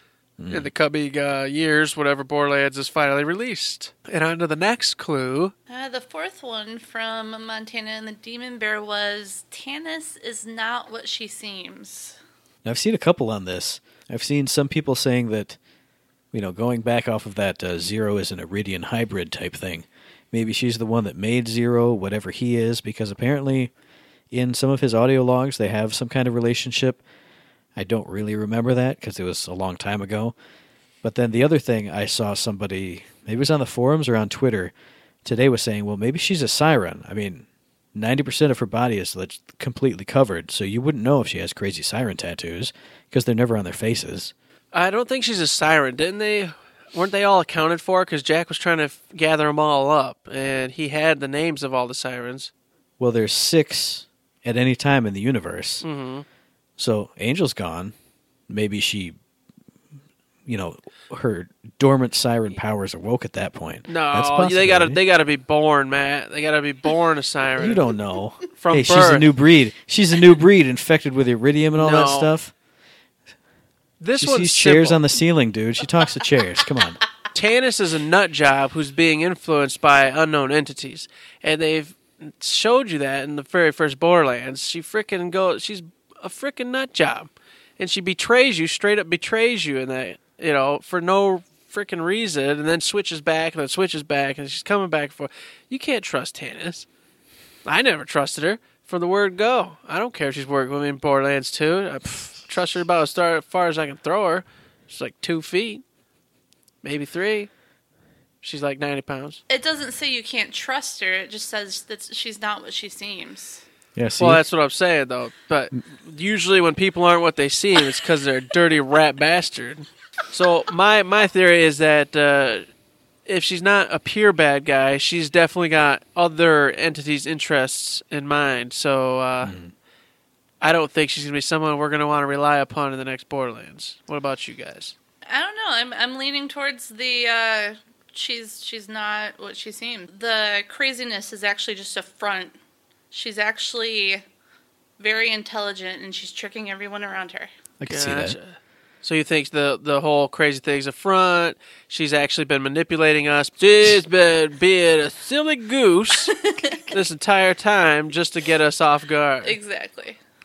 In the coming uh, years, whatever Borderlands is finally released. And on to the next clue. Uh, the fourth one from Montana and the Demon Bear was Tannis is not what she seems. Now, I've seen a couple on this. I've seen some people saying that, you know, going back off of that uh, Zero is an Eridian hybrid type thing. Maybe she's the one that made Zero, whatever he is, because apparently in some of his audio logs they have some kind of relationship. I don't really remember that because it was a long time ago. But then the other thing I saw somebody, maybe it was on the forums or on Twitter today, was saying, well, maybe she's a siren. I mean, 90% of her body is completely covered, so you wouldn't know if she has crazy siren tattoos because they're never on their faces. I don't think she's a siren. Didn't they? Weren't they all accounted for? Because Jack was trying to f- gather them all up, and he had the names of all the sirens. Well, there's six at any time in the universe. Mm-hmm. So Angel's gone. Maybe she, you know, her dormant siren powers awoke at that point. No, they gotta they gotta be born, Matt. They gotta be born a siren. You don't know. From hey, she's a new breed. She's a new breed, infected with eridium and all that stuff. This She sees chairs on the ceiling, dude. She talks to chairs. Come on. Tannis is a nut job who's being influenced by unknown entities, and they've showed you that in the very first Borderlands. She frickin' go. She's a frickin' nut job, and she betrays you. Straight up betrays you in that you know for no frickin' reason, and then switches back and then switches back, and she's coming back for. You can't trust Tannis. I never trusted her from the word go. I don't care if she's working with me in Borderlands 2. I pff, trust her about as far- as far as I can throw her. She's like two feet, maybe three. She's like 90 pounds. It doesn't say you can't trust her. It just says that she's not what she seems. Yeah, see, Well, that's what I'm saying, though. But usually when people aren't what they seem, it's because they're a dirty rat bastard. So my my theory is that uh, if she's not a pure bad guy, she's definitely got other entities' interests in mind. So uh, I don't think she's gonna be someone we're gonna want to rely upon in the next Borderlands. What about you guys? I don't know. I'm I'm leaning towards the uh, she's she's not what she seems. The craziness is actually just a front. She's actually very intelligent and she's tricking everyone around her. I can see that. So you think the the whole crazy thing's a front? She's actually been manipulating us. She's been being a silly goose this entire time just to get us off guard. Exactly.